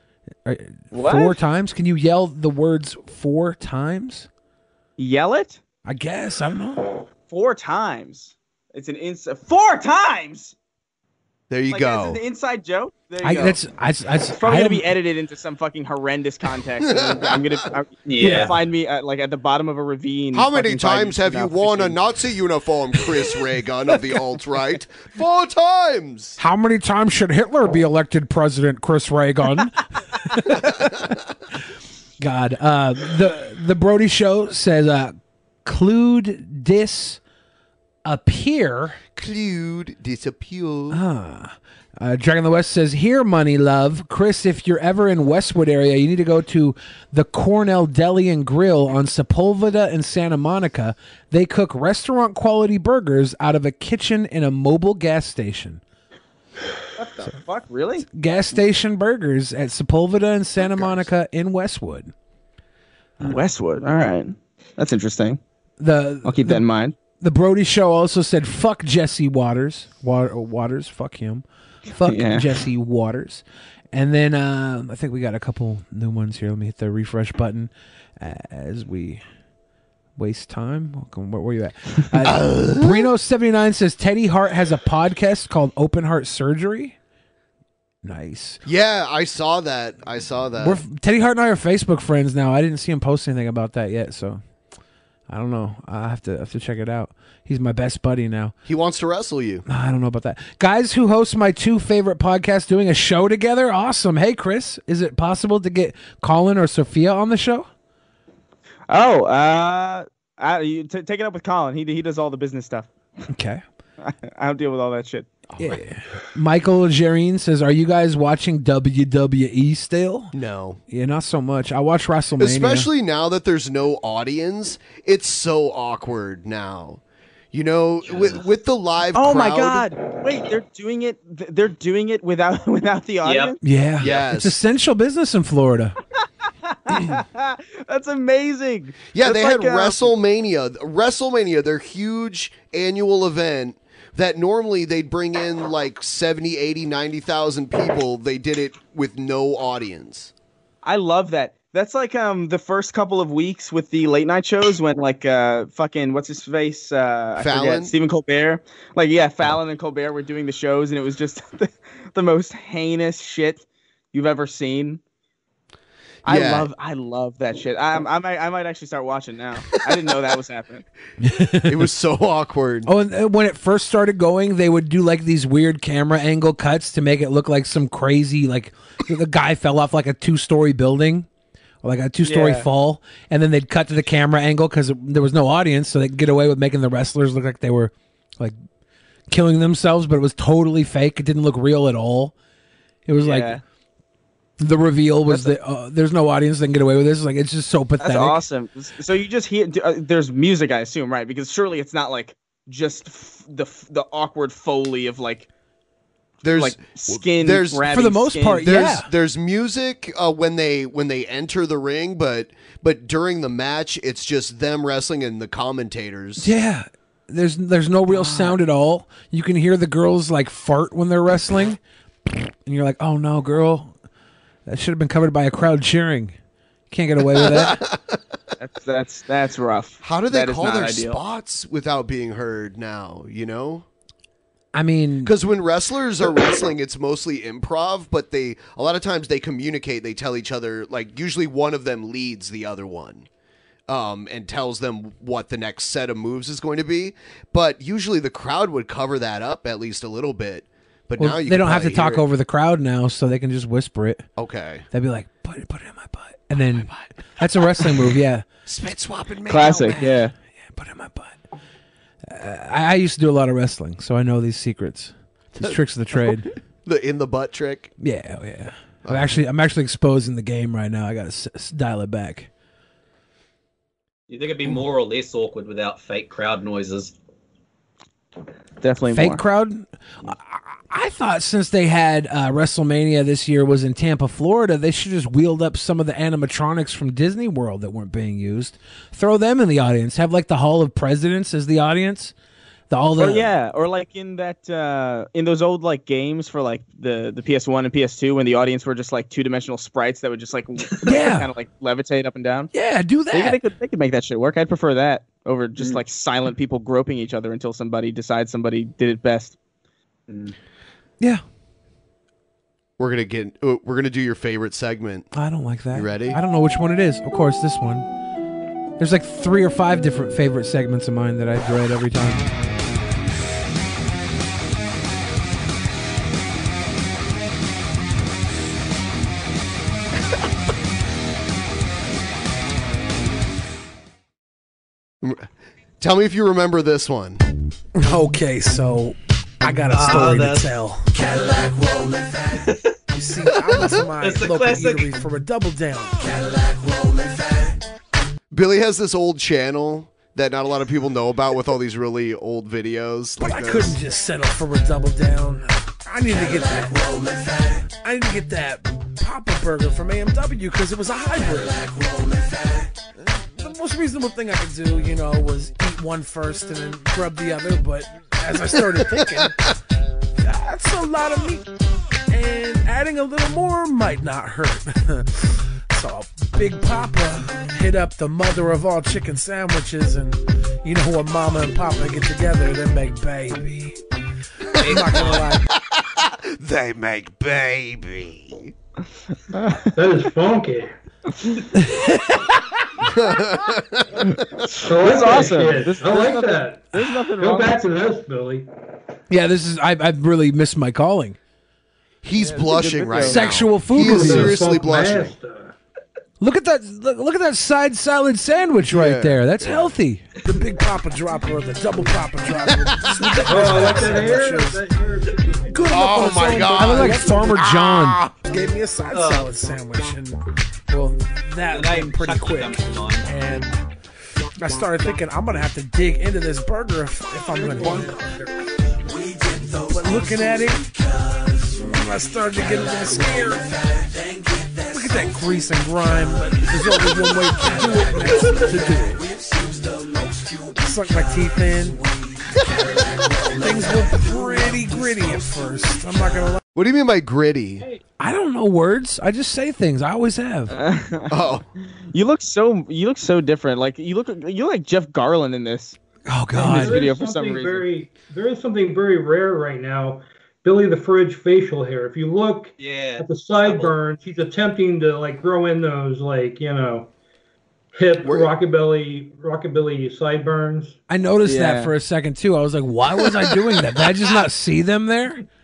Are- What? Four times? Can you yell the words four times? Yell it? I guess I don't know. Four times. It's an inside. Four times. There you Like, go. Is it an inside joke? There you I, go. that's I, I, It's probably I gonna be am- edited into some fucking horrendous context. and I'm- I'm gonna, I'm, Yeah. you're gonna find me at, like at the bottom of a ravine. How many fucking five times years have from you now. worn a Nazi uniform, Chris Reagan of the alt right? Four times. How many times should Hitler be elected president, Chris Reagan? God, uh, the the Brody Show says, uh, "Clued dis appear." Clued disappear. Ah. Uh, Dragon of the West says, "Here, money, love, Chris. If you're ever in Westwood area, you need to go to the Cornell Deli and Grill on Sepulveda and Santa Monica. They cook restaurant quality burgers out of a kitchen in a mobile gas station." What the fuck? Really? gas station burgers at Sepulveda and Santa Monica in Westwood. Westwood. All right. That's interesting. The I'll keep that in mind. The Brody Show also said, "Fuck Jesse Waters, Water, Waters, fuck him, fuck Yeah. Jesse Waters." And then um, I think we got a couple new ones here. Let me hit the refresh button as we waste time. Welcome. Where were you at? Uh, Brino seventy nine says Teddy Hart has a podcast called Open Heart Surgery. Nice. Yeah, I saw that. I saw that. We're Teddy Hart and I are Facebook friends now. I didn't see him post anything about that yet, so I don't know. I have to have to check it out. He's my best buddy now. he wants to wrestle you. I don't know about that. Guys who host my two favorite podcasts doing a show together. Awesome. Hey Chris, is it possible to get Colin or Sophia on the show? Oh, uh, I, you t- take it up with Colin. He he does all the business stuff. Okay. I, I don't deal with all that shit. Oh, Yeah. Michael Jareen says, "Are you guys watching WWE still?" No. Yeah, not so much. I watch WrestleMania. Especially now that there's no audience, it's so awkward now. You know, with, with the live Oh my crowd- god! Wait, they're doing it. th- They're doing it without without the audience. Yeah. Yes. It's essential business in Florida. That's amazing. Yeah, That's they like, had uh, WrestleMania. WrestleMania, their huge annual event that normally they'd bring in like 70, 80, 90,000 people. They did it with no audience. I love that. That's like um the first couple of weeks with the late night shows when like uh fucking what's his face uh I forget, Fallon? Stephen Colbert like yeah Fallon and Colbert were doing the shows and it was just the, the most heinous shit you've ever seen. I Yeah. love I love that shit. I, I might I might actually start watching now. I didn't know that was happening. it was so awkward. Oh, and uh, when it first started going, they would do like these weird camera angle cuts to make it look like some crazy, like the guy fell off like a two story building or like a two story Yeah. fall. And then they'd cut to the camera angle because there was no audience. So they'd get away with making the wrestlers look like they were like killing themselves, but it was totally fake. It didn't look real at all. It was like the reveal was that uh, there's no audience that can get away with this. Like it's just so pathetic. That's awesome. So you just hear uh, there's music, I assume, right? Because surely it's not like just f- the f- the awkward foley of like there's like skin there's grabbing skin. there's there's music uh, when they when they enter the ring but but during the match it's just them wrestling and the commentators Yeah. There's there's no real sound at all. You can hear the girls like fart when they're wrestling. And you're like, "Oh no, girl. That should have been covered by a crowd cheering. Can't get away with that." that's that's that's rough how do they That is call not their ideal. spots without being heard now you know I mean, because when wrestlers are wrestling, it's mostly improv, but they a lot of times they communicate. They tell each other like usually one of them leads the other one, um, and tells them what the next set of moves is going to be. But usually the crowd would cover that up at least a little bit. But Well, now you they can don't have to probably talk hear it. over the crowd now, so they can just whisper it. Okay. They'd be like, "Put it, put it in my butt," and then that's a wrestling move. Yeah. Spit swapping me. Classic, yeah. Uh, I, I used to do a lot of wrestling, so I know these secrets, these tricks of the trade. the in the butt trick. Yeah, oh, yeah. Um, I'm actually, I'm actually exposing the game right now. I gotta s- s- dial it back. You think it'd be more or less awkward without fake crowd noises? Definitely Fake more. crowd. I, I thought since they had uh, WrestleMania this year was in Tampa, Florida, they should just wheeled up some of the animatronics from Disney World that weren't being used, throw them in the audience, have like the Hall of Presidents as the audience. The, all the or Oh, yeah, or like in that uh, in those old like games for like the the PS1 and PS2 when the audience were just like two dimensional sprites that would just like yeah. kind of like levitate up and down. Yeah, do Maybe that. they could they could make that shit work. I'd prefer that over just like silent people groping each other until somebody decides somebody did it best. We're gonna get. uh, We're gonna do your favorite segment. I don't like that. You ready? I don't know which one it is. Of course, this one. There's like three or five different favorite segments of mine that I dread every time. Tell me if you remember this one. Okay, so I got Ah, a Oh, story to tell. You see, I went to my It's a local classic. eatery for a double down. Billy has this old channel that not a lot of people know about with all these really old videos. Like I this. couldn't just settle for a double down. I need to get that. I need to get that Papa Burger from AMW because it was a hybrid. The most reasonable thing I could do, you know, was eat one first and then grub the other. But as I started thinking, that's a lot of meat, and adding a little more might not hurt. so Big Papa hit up the mother of all chicken sandwiches, and you know when Mama and Papa get together, they make baby. I'm not gonna lie. they make baby. That is funky. I like That's that awesome. shit. This- there's I like nothing- that. There's nothing Go wrong back with to this, Billy. Yeah, this is I, I really missed my calling. He's a good blushing video. right now. Sexual food. He is review. seriously blushing. Look at that! Look, look at that side salad sandwich right Yeah. there. That's healthy. The Big Papa dropper or the Double Papa dropper. Oh, like that hair? Good Oh look on my its own, God. but I look like that's- Farmer John. Ah. Gave me a side Oh. salad sandwich, and well, that came pretty quick. And I started thinking I'm gonna have to dig into this burger if, if I'm gonna eat it. But looking at it, I started to get a little scared. Look at that grease and grime. but There's only one way to do it. and that's To do it. Sunk my teeth in. Things were pretty gritty at first. I'm not gonna lie. What do you mean by gritty? I don't know words. I just say things. I always have. oh, you look so you look so different. Like you look you look like Jeff Garland in this. Oh in this There video is for some something reason. very, there is something very rare right now. Billy the Fridge facial hair. If you look at the sideburns, he's attempting to like grow in those like you know hip rockabilly rockabilly sideburns. I noticed Yeah. that for a second too. I was like, why was I doing that? Did I just not see them there?